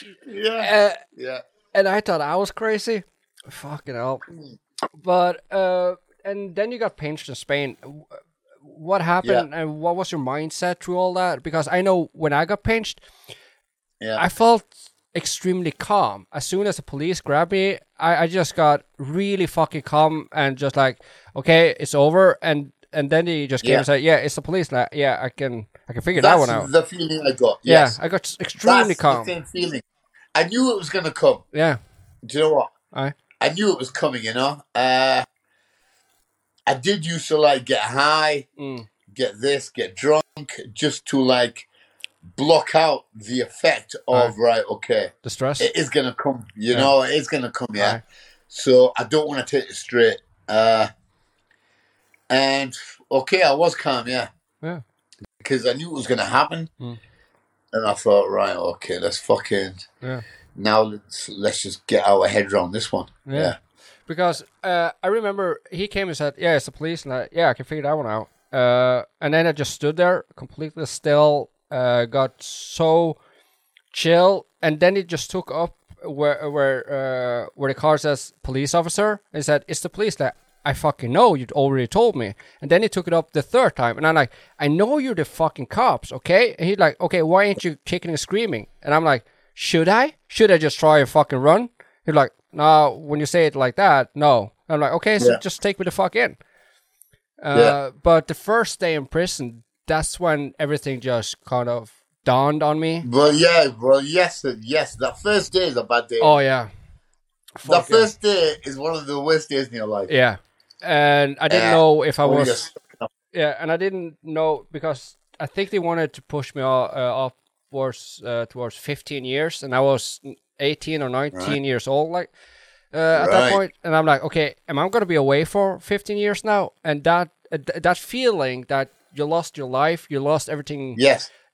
Yeah, Uh, yeah. and I thought I was crazy. Fucking hell. But uh, and then you got pinched in Spain. What happened and what was your mindset through all that? Because I know when I got pinched, Yeah. I felt extremely calm. As soon as the police grabbed me, I, I just got really fucking calm and just like, okay, it's over. And and then he just came Yeah. and said, yeah, it's the police. Like, yeah, I can I can figure that one out. the feeling I got. Yeah, I got extremely That's calm. same feeling. I knew it was going to come. Yeah, Do you know what? I I knew it was coming, you know? Uh, I did used to like get high, mm, get this, get drunk, just to like block out the effect of, right, okay, the stress. it is going to come, you Yeah. know, it is going to come, yeah? Aye. So I don't want to take it straight. Uh, and okay, I was calm, yeah. Yeah. Because I knew it was going to happen. Mm. And I thought, right, okay, let's fucking Yeah. now let's let's just get our head around this one. Yeah. Yeah. because uh, I remember he came and said, "Yeah, it's the police," and I, yeah, I can figure that one out. Uh, and then I just stood there, completely still, uh, got so chill, and then he just took up where where uh, where the car says police officer, and he said, "It's the police." That I fucking know. you'd already told me. And then he took it up the third time, and I'm like, "I know you're the fucking cops, okay?" And he's like, "Okay, why ain't you kicking and screaming?" And I'm like, "Should I? Should I just try and fucking run?" He's like, "No, when you say it like that, no." I'm like, "Okay, so Yeah. just take me the fuck in." Uh, Yeah. But the first day in prison, that's when everything just kind of dawned on me. Well, yeah, well, yes, yes. That first day is a bad day. Oh yeah, the yeah. first day is one of the worst days in your life. yeah. And I didn't Yeah. know if I was up. yeah, and I didn't know because I think they wanted to push me uh, uh, upwards uh, towards 15 years, and I was 18 or 19 Right. years old, like uh, at that point. And I'm like, okay, am I going to be away for 15 years now? And that uh, th- that feeling that you lost your life, you lost everything. Yes,